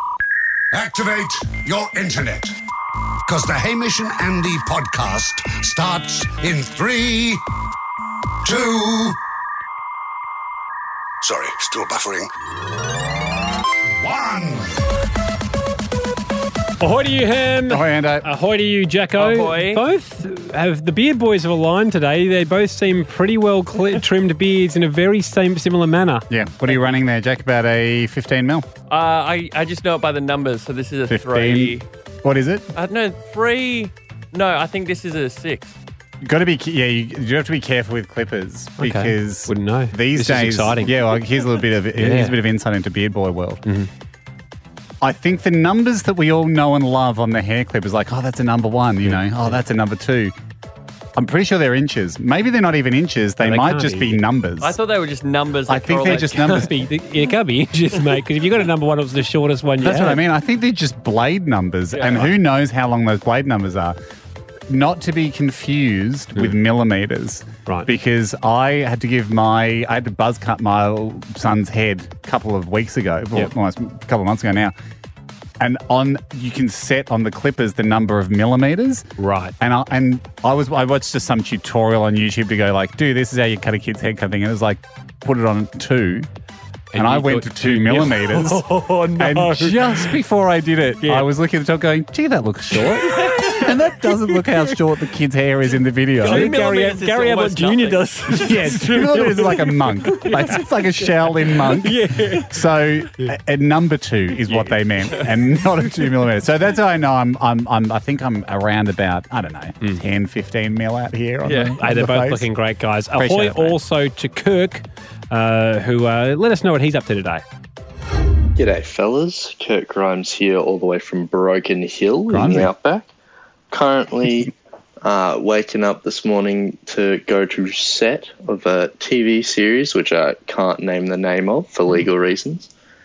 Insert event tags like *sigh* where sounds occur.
Activate your internet. Because the Hamish and Andy podcast starts in three, two. Sorry, still buffering. One. Ahoy to you, Ham. Hi, Ando. Ahoy to you, Jacko. Ahoy. Both have the beard boys have aligned today. They both seem pretty well *laughs* cle trimmed beards in a very same similar manner. yeah, what are you running there, Jack? About a 15 mil? Uh, I, I just know it by the numbers, so this is a 15. three. What is it? Uh, no, three. No, I think this is a six. Got to be, yeah, you, you have to be careful with clippers because Wouldn't know. This these is days. exciting. Mm-hmm. Yeah, well, here's a *laughs* little bit of here's a bit of insight into Beard Boy world. I think the numbers that we all know and love on the hair clip is like, oh, that's a number one, you know, oh, that's a number two. I'm pretty sure they're inches. Maybe they're not even inches. They, they might can't just be. be numbers. I thought they were just numbers. I that think they're correlate. just numbers. Must be, it can't be *laughs* inches, mate. Because if you got a number one, it was the shortest one. That's you what I had. mean. I think they're just blade numbers, and who knows how long those blade numbers are. Not to be confused with millimeters, Hmm. Right. Because I had to give my, I had to buzz cut my son's head a couple of weeks ago, well, Yep. almost a couple of months ago now. And on, you can set on the clippers the number of millimeters, Right. And I and I was I watched just some tutorial on YouTube to go like, dude, this is how you cut a kid's head cutting, and it was like, put it on two, and, I you went to got two two mil- millimeters. *laughs* Oh, no. And just before I did it, Yeah. I was looking at the top going, gee, that looks short. *laughs* and that doesn't look how short the kid's hair is in the video. I Two think Gary, uh, millimetres is Gary Abbott almost Jr. nothing. does. *laughs* Yeah, two millimeters is like a monk. Like, it's like a Shaolin monk. Yeah. So a, a number two is what they meant, and not a two millimeter. So that's how I know I'm, I'm, I'm I think I'm around about, I don't know, 10, 15 mil out here. On Yeah. the, Mm, Hey, on they're the both face. looking great, guys. Ahoy Appreciate it, mate. also to Kirk, uh, who uh, let us know what he's up to today. G'day, fellas. Kurt Grimes here, all the way from Broken Hill in Grimesy. the outback. Currently *laughs* uh, waking up this morning to go to set of a TV series, which I can't name the name of for legal reasons.